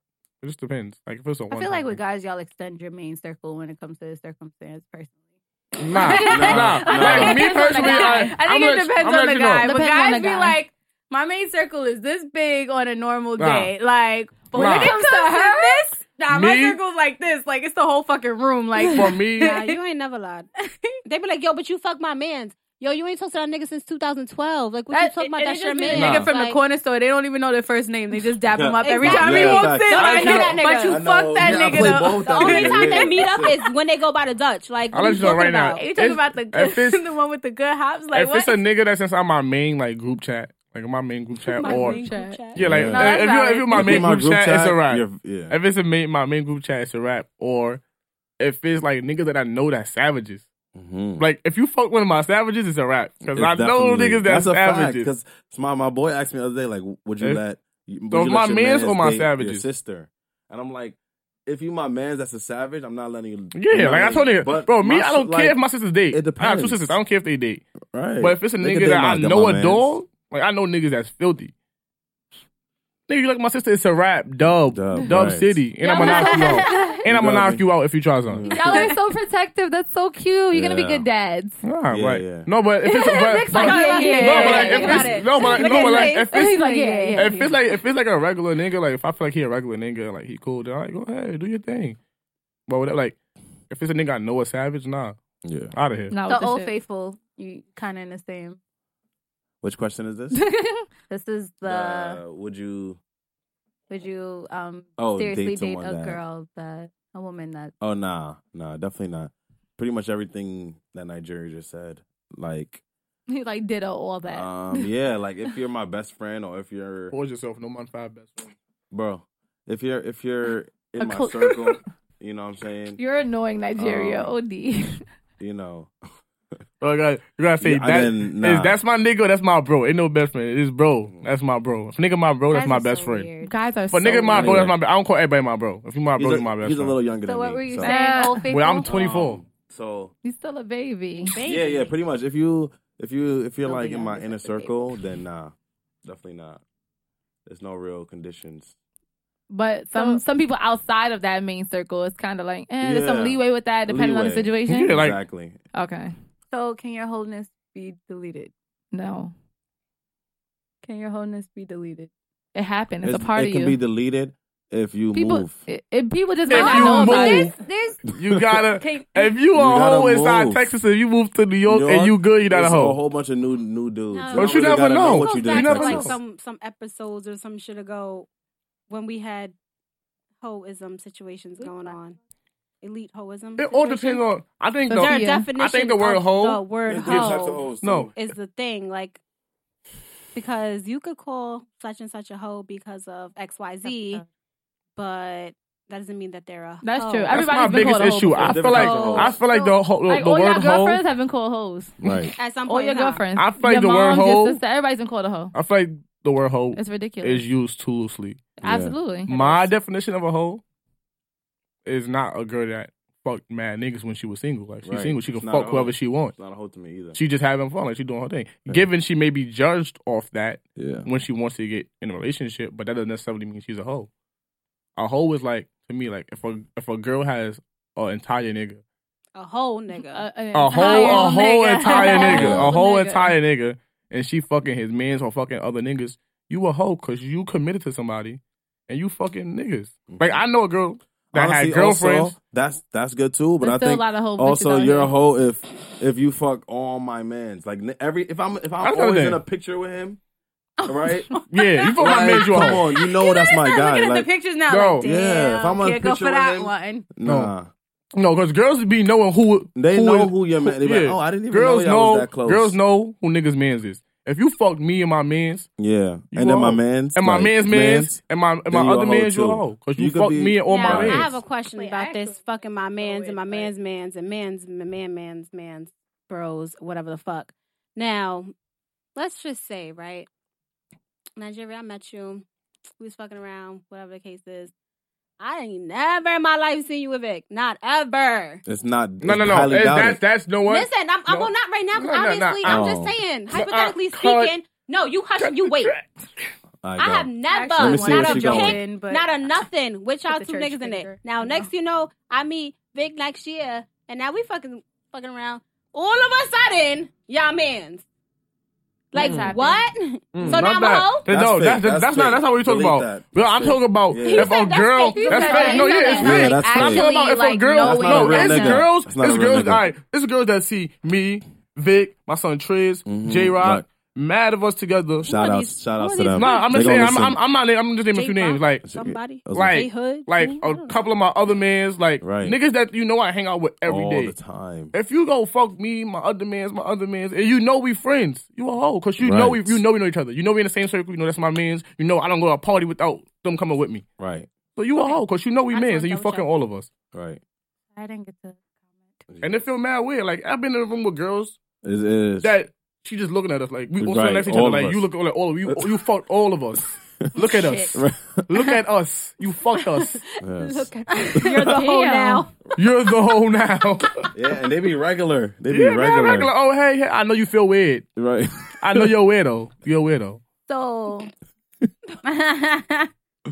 it just depends. Like if it's a I one, feel like with got guys, y'all extend your main circle when it comes to this circumstance personally. nah, I nah, think no. Like, me Depends on the personally, guy. I, I think am it depends on the guy. But Depends on guys the be guy. like, my main circle is this big on a normal Nah. day. Like, but when Nah. it comes to her, this, nah, my Me? circle's like this. Like, it's the whole fucking room. Like, For me, Nah, you ain't never lied. They be like, yo, but you fuck my man's. Yo, you ain't talked to that nigga since 2012. Like, what you talking about? and That's it your just be man. a Nigga Nah. from Like, the corner store. They don't even know their first name. They just dap him up every time Exactly. he Yeah, walks facts. in. Don't Like, do yo, that nigga. But you I know, fuck that yeah, I nigga play though. both The of them. only time Yeah. they meet up is when they go by the Dutch. Like, I'll what let you you know talking right now. about? You talking If- about the if it's- good, the one with the good hops? Like, if what? it's a nigga that's inside my main like group chat, like my main group chat, My or main group Group chat. chat. yeah, like No, that's if, you, valid. if you're my If main in my group, chat, it's a wrap. you're- Yeah. If it's a main, my main group chat, it's a wrap. Or if it's like niggas that I know that savages, Mhm. like if you fuck one of my savages, it's a wrap because It's I know definitely- niggas that's, a fact. savages. Because my, my boy asked me the other day, like, would you Eh? let you- would So you if let my your mans or my date your savages? sister? And I'm like, if you my man's, that's a savage. I'm not letting you. yeah, like I told niggas, But bro, me, my I si- don't like, care if my sisters date. I it have two depends. sisters. I don't care if they date. Right. But if it's a They can nigga date that my- I my know a mans. dog, like I know niggas that's filthy. Nigga, you like my sister, it's a rap, dub, Dub, dub, right. city, and I'm Y'all gonna knock you out, and I'm You gonna got knock me. you out if you try Mm. something. Y'all are so protective. That's so cute. You're gonna be Yeah. good dads. Nah, Yeah, like, yeah. No, but if Nick's it's but, like, but- yeah, yeah, no, yeah, but like, yeah, if yeah. it's no, but like, Look no, at but his like, if He's it's like, yeah, yeah. if it's like if it's like a regular nigga, like if I feel like he a regular nigga, like he cool, then I like, go ahead, do your thing. But with that, like, if it's a nigga I know a savage, nah, Yeah. out of here. Not with the old shit. faithful. You kind of in the same. Which question is this? This is the. Uh, would you? would you um Oh, seriously date date, someone a that- girl that a woman that Oh nah, nah, definitely not. Pretty much everything that Nigeria just said. Like, He like ditto all that. um, yeah, like if you're my best friend or if you're Hold yourself, no man five best friend. bro, if you're if you're in A my cl- circle, you know what I'm saying. You're annoying, Nigeria. Um, Od. You know, Bro, you gotta, you gotta say Yeah, I that didn't- is- nah. that's my nigga, that's my bro. Ain't no best friend. It's bro. That's my bro. If nigga my bro, Oh, that's Guys my are best so friend. weird. Guys are. But so nigga my weird. bro, weird. that's my bro. I don't call everybody my bro. If you my bro, he's, you my a, best he's a friend. little younger So than what me. were you so, saying? Old faithful. Well, I'm 24. um, so He's still a baby. yeah, yeah, pretty much. If you if you if Still you're like the in my youngest inner of the baby. circle, then nah, definitely not. There's no real conditions. But some some people outside of that main circle, it's kind of like, eh, there's some Yeah. leeway with that, depending on the Leeway. situation. Yeah, like- exactly. Okay, So can your wholeness be deleted? no, Can your wholeness be deleted? it happened. It's, It's- a part it of can you. be deleted if you people, move. it, it- people just If might you not know about move- it. There's, there's You gotta can, if you You a gotta hoe inside move. Texas and you move to New York, New and you York good, you not a There's hoe. A whole bunch of new new dudes. No. don't But you really never gotta know. what goes you do. back in never to Texas. know. like some some episodes or some shit ago when we had hoism situations going on. Elite hoism. It all situation. depends on. I think Is Their there the Yeah. definition. I think the word of hoe- The word There's hoe. types of hoes, No. too. is the thing. Like, because you could call such and such a hoe because of XYZ, but that doesn't mean that they're a That's hoe. true. that's Everybody's my been biggest called a hoe issue. I before. feel like So- I feel like the whole, Like the all word your hoe. girlfriends have been called hoes. Right. At some All point, your in time. girlfriends. I feel like your the word mom, your hoe- sister, everybody's been called a hoe. I feel like the word hoe It's ridiculous. is used too loosely. Absolutely. My definition of a hoe is not a girl that fucked mad niggas when she was single. Like she's Right. single, she can It's not a fuck hoe. whoever she wants. It's not a hoe to me either. She just having fun, like she doing her thing. Yeah. Given she may be judged off that yeah. when she wants to get in a relationship, but that doesn't necessarily mean she's a hoe. A hoe is like to me like if a if a girl has an entire nigga A whole nigga. A, a a whole a whole entire nigga, a whole nigga. entire nigga, and she fucking his mans or fucking other niggas. You a hoe because you committed to somebody, and you fucking niggas. Like I know a girl that Honestly, had girlfriends. Also, that's that's good too. But There's I still think a lot of hoe bitches also out you're a here. hoe if if you fuck all my mans. Like n- every if I'm if That's I'm the always thing. in a picture with him, Oh right? yeah, you fucking Like, Oh, made you a come hoe. on, you know that's my guy. looking at Like, the pictures now. Yo, like, damn, yeah, if I'm on a can't go picture for with that him- one. nah, No, because girls be knowing who they who know is- who your man. They be like, yeah. oh, I didn't even girls know, y'all know was that close. girls know who niggas mans is. If you fucked me and my mans Yeah, You and then a my hoe. man's and my like, mans mans and my and then my you a other hoe, mans, you too. a hoe because you, You could fucked be- me and all now, my Yes. I mans. have a question Wait, about actually, this fucking my mans and my wait, mans mans and mans and man mans mans bros whatever the fuck. Now, let's just say right, Nigeria, I met you. We was fucking around, whatever the case is. I ain't never in my life seen you with Vic. Not ever. It's not. No, it's no, no. highly It's- doubted. That's that's no one. Listen, I'm, I'm No. well, not right now. 'cause No, no, no. obviously, I'm just Oh. saying, No, uh, hypothetically cut. speaking. No, you hush and you wait. All right, I go. have Let never, me see where not a she going. pick, not a nothing with y'all With the two niggas church in it. finger. No. Now next, you know, I meet Vic next year, and now we fucking fucking around. All of a sudden, y'all mans. Like Mm. what? Mm, So now not I'm a that. hoe? That's no, fake. that's, that's, That's not fake. that's not what we talking Delete about. that. Well, I'm talking about Yeah. He if a said that's girl, fake. He that's said fake. that. No, He yeah, said it's that. fake. Yeah, that's I'm fake. talking about if a Like, girl, no no, way. That's not a it's real nigga. girls, That's not a it's real girls. nigga. All right, it's girls that see me, Vic, my son Triz, Mhm, J Rock, right. mad of us together. Shout Who are outs, these- shout who outs are to these them. No, I'm They just gonna saying. I'm, listen. I'm, I'm not. naming- I'm just naming a few Jay names. Rock, Like, somebody, Those Like- Jay Hood, like oh, Jay- I a don't know. couple of my other mans, like Right. niggas that you know I hang out with every all day. the time. If you go fuck me, my other man's, my other man's, and you know we friends, you a hoe, cause you know we, Right. you know we know each other. You know we in the same circle. You know that's my man's. You know I don't go to a party without them coming with me. Right, So you a hoe, cause you know we I just mans, wanna and you double fucking check. all of us. right. I didn't get to. And it feel mad weird. Like I've been in a room with girls It is. that she just looking at us like we all Right, sitting next to each all other. of Like us. you look all- like all of you, you fucked all of us. Look at us. Right. Look at us. You fucked us. Yes. Look at you're the whole Damn. now. You're the hoe now. Yeah, and they be regular. They be Yeah, man, regular. regular. Oh hey, hey, I know you feel weird. Right. I know you're a weirdo. You're a weirdo. So,